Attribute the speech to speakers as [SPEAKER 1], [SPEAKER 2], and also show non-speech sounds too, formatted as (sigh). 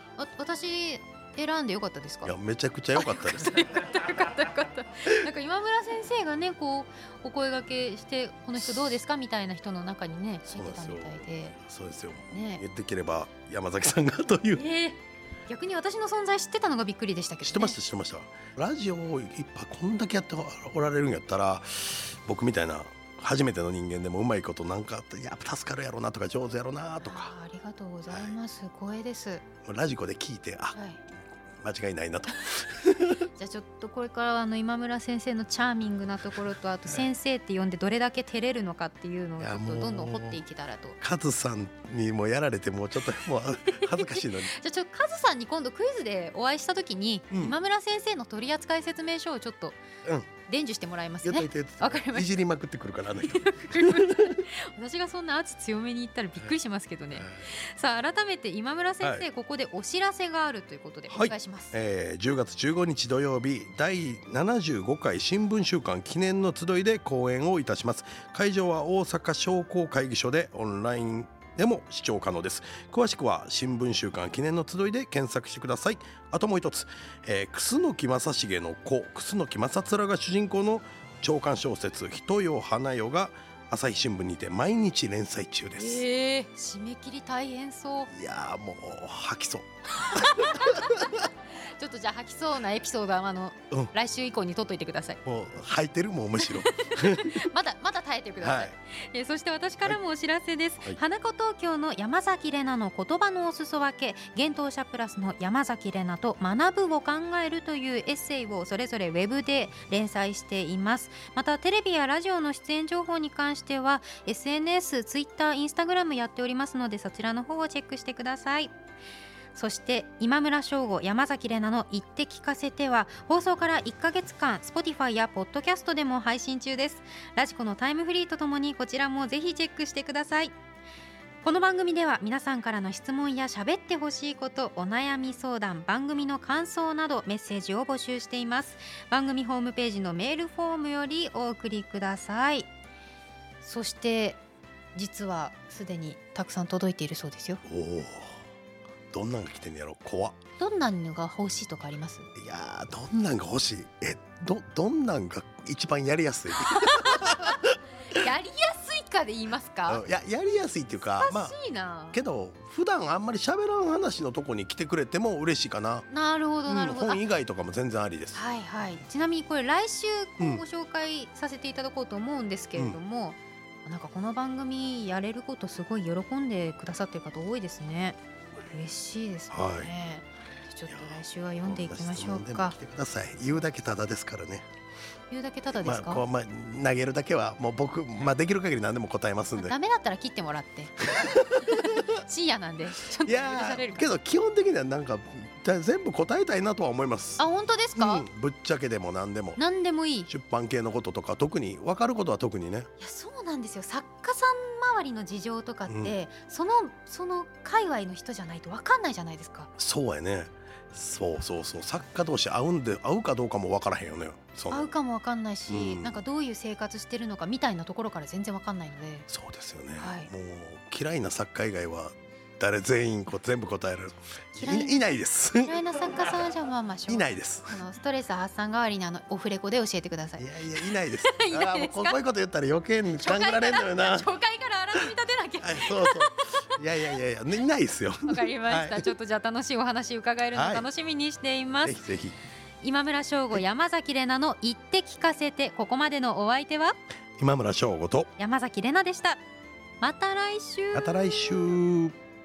[SPEAKER 1] あ私選んでよかったですか
[SPEAKER 2] いやめちゃくちゃ良かった
[SPEAKER 1] (laughs)
[SPEAKER 2] です
[SPEAKER 1] よかったよかったよかったなんか今村先生がねこうお声掛けしてこの人どうですかみたいな人の中にね
[SPEAKER 2] そ
[SPEAKER 1] 入
[SPEAKER 2] う
[SPEAKER 1] っ
[SPEAKER 2] なん
[SPEAKER 1] て
[SPEAKER 2] です
[SPEAKER 1] たみ
[SPEAKER 2] よ
[SPEAKER 1] たいで
[SPEAKER 2] そうですよ
[SPEAKER 1] ね
[SPEAKER 2] 言ってければ山崎さんがという
[SPEAKER 1] えー逆に私の存在知ってたのがびっくりでしたけど、ね、
[SPEAKER 2] 知ってました知ってましたラジオを一ぱこんだけやっておられるんやったら僕みたいな初めての人間でもうまいことなんかあってやっぱ助かるやろなとか上手やろなとか
[SPEAKER 1] あーありがとうございます光栄です、はい、
[SPEAKER 2] ラジコで聞いてあ間違いないなと
[SPEAKER 1] じゃあちょっとこれからはあの今村先生のチャーミングなところとあと先生って呼んでどれだけ照れるのかっていうのを
[SPEAKER 2] い
[SPEAKER 1] ち
[SPEAKER 2] や
[SPEAKER 1] ょっと
[SPEAKER 2] もう
[SPEAKER 1] どんどん掘っていけたらと
[SPEAKER 2] カズさんにもやられてもうちょっともう恥ずかしいのに
[SPEAKER 1] じゃあちょっとカズさんに今度クイズでお会いした時に、
[SPEAKER 2] うん
[SPEAKER 1] 今村先生の取扱説明書をちょっと
[SPEAKER 2] うん
[SPEAKER 1] 伝授してもらいます
[SPEAKER 2] 言っと
[SPEAKER 1] ね
[SPEAKER 2] いて
[SPEAKER 1] わかりま
[SPEAKER 2] い
[SPEAKER 1] し
[SPEAKER 2] じりまくってくるからあの人
[SPEAKER 1] (laughs) 私がそんな圧強めに言ったらびっくりしますけどねさあ改めて今村先生、
[SPEAKER 2] は
[SPEAKER 1] ここでお知らせがあるということでお
[SPEAKER 2] はい
[SPEAKER 1] 願いします、
[SPEAKER 2] えー10月15日土曜日第75回新聞週間記念の集いで講演をいたします会場は大阪商工会議所でオンラインでも視聴可能です詳しくは新聞週間記念の集いで検索してくださいあともう一つ、えー、楠木正成の子楠木正面が主人公の長官小説「人よ花よ」が朝日新聞にて毎日連載中です、
[SPEAKER 1] えー締め切り大変そう
[SPEAKER 2] いやーもう吐きそう
[SPEAKER 1] ちょっとじゃあ吐きそうなエピソードはあの、
[SPEAKER 2] うん
[SPEAKER 1] 来週以降に取っといてください
[SPEAKER 2] もう吐いてるもんむ
[SPEAKER 1] (laughs)
[SPEAKER 2] しろ
[SPEAKER 1] まだまだ耐えてください、
[SPEAKER 2] はい
[SPEAKER 1] えーそして私からもお知らせです、
[SPEAKER 2] はい
[SPEAKER 1] 花子東京の山崎怜奈の言葉のお裾分け幻冬舎プラスの山崎怜奈と学ぶを考えるというエッセイをそれぞれウェブで連載していますまたテレビやラジオの出演情報に関しては SNS、Twitter、Instagram やっておりますのでそちらの方をチェックしてくださいそして今村翔吾山崎怜奈の「言って聞かせては」放送から1ヶ月間 Spotify や Podcast でも配信中ですラジコのタイムフリーとともにこちらもぜひチェックしてくださいこの番組では皆さんからの質問や喋ってほしいことお悩み相談番組の感想などメッセージを募集しています番組ホームページのメールフォームよりお送りくださいそして実はすでにたくさん届いているそうですよ
[SPEAKER 2] おおどんなんが来てんのやろ怖っ
[SPEAKER 1] どんなのが欲しいとかあります
[SPEAKER 2] いやーどんなんが欲しいえどどんなんが一番やりやすい
[SPEAKER 1] やりやすいかで言いますか
[SPEAKER 2] うんいややりやすいっていうかまあ
[SPEAKER 1] 欲しいな、
[SPEAKER 2] けど普段あんまり喋らん話のとこに来てくれても嬉しいかな、
[SPEAKER 1] なるほどな
[SPEAKER 2] うん、
[SPEAKER 1] るほど、
[SPEAKER 2] 本以外とかも全然ありです、
[SPEAKER 1] はいはい。ちなみにこれ来週こ
[SPEAKER 2] うん
[SPEAKER 1] うご紹介させていただこうと思うんですけれども、なんかこの番組やれることすごい喜んでくださってる方多いですね。嬉しいですね。
[SPEAKER 2] はい
[SPEAKER 1] ちょっと来週は読んでいきましょう
[SPEAKER 2] どんな
[SPEAKER 1] か
[SPEAKER 2] 質問でも来。てください言うだけただですからね
[SPEAKER 1] 言うだけただです
[SPEAKER 2] まあ
[SPEAKER 1] か。
[SPEAKER 2] こうまあ、投げるだけはもう僕、まあ、できる限り何でも答えますんで
[SPEAKER 1] ダメだったら切っても (laughs) らって。深夜なんでちょっ
[SPEAKER 2] い
[SPEAKER 1] と許さ
[SPEAKER 2] や
[SPEAKER 1] れる
[SPEAKER 2] ー
[SPEAKER 1] か
[SPEAKER 2] けど基本的にはなんかじゃあ全部答えたいなとは思います
[SPEAKER 1] あ本当ですか。
[SPEAKER 2] うん、ぶっちゃけでも何でも
[SPEAKER 1] 何でもいい。い
[SPEAKER 2] 出版系のこととか特に分かることは特にね
[SPEAKER 1] やそうなんですよ。作家さん周りの事情とかって、
[SPEAKER 2] うん
[SPEAKER 1] そのその界隈の人じゃないとわかんないじゃないですか。
[SPEAKER 2] そうやねそうそうそう作家同士合うんで合うかどうかも分からへんよねそ
[SPEAKER 1] 合う
[SPEAKER 2] の
[SPEAKER 1] かもわかんないし、
[SPEAKER 2] うん
[SPEAKER 1] なんかどういう生活してるのかみたいなところから全然わかんないので
[SPEAKER 2] そうですよね、
[SPEAKER 1] はい
[SPEAKER 2] もう嫌いな作家以外は誰全員こう全部答える
[SPEAKER 1] 嫌い
[SPEAKER 2] いいないです
[SPEAKER 1] 嫌いな作家さんはじゃあまあまあしょう
[SPEAKER 2] いないです
[SPEAKER 1] あのストレス発散代わりにあのオフレコで教えてください
[SPEAKER 2] いやいやいないです
[SPEAKER 1] (laughs) いないですか
[SPEAKER 2] あーもうこうこういうこと言ったら余計に考えられんのよなは
[SPEAKER 1] (laughs)
[SPEAKER 2] い
[SPEAKER 1] 初回から荒み立てなきゃ
[SPEAKER 2] そうそういやいやいやいや、ね、いないですよ
[SPEAKER 1] わかりまし
[SPEAKER 2] (laughs)
[SPEAKER 1] た、
[SPEAKER 2] はい
[SPEAKER 1] ちょっとじゃあ楽しいお話伺えるの
[SPEAKER 2] はい
[SPEAKER 1] 楽しみにしていま
[SPEAKER 2] ぜ
[SPEAKER 1] す、
[SPEAKER 2] ひぜひ
[SPEAKER 1] 今村翔吾山崎怜奈の「言って聞かせて」ここまでのお相手は
[SPEAKER 2] 今村翔吾と
[SPEAKER 1] 山崎怜奈でしたまた来週
[SPEAKER 2] また来週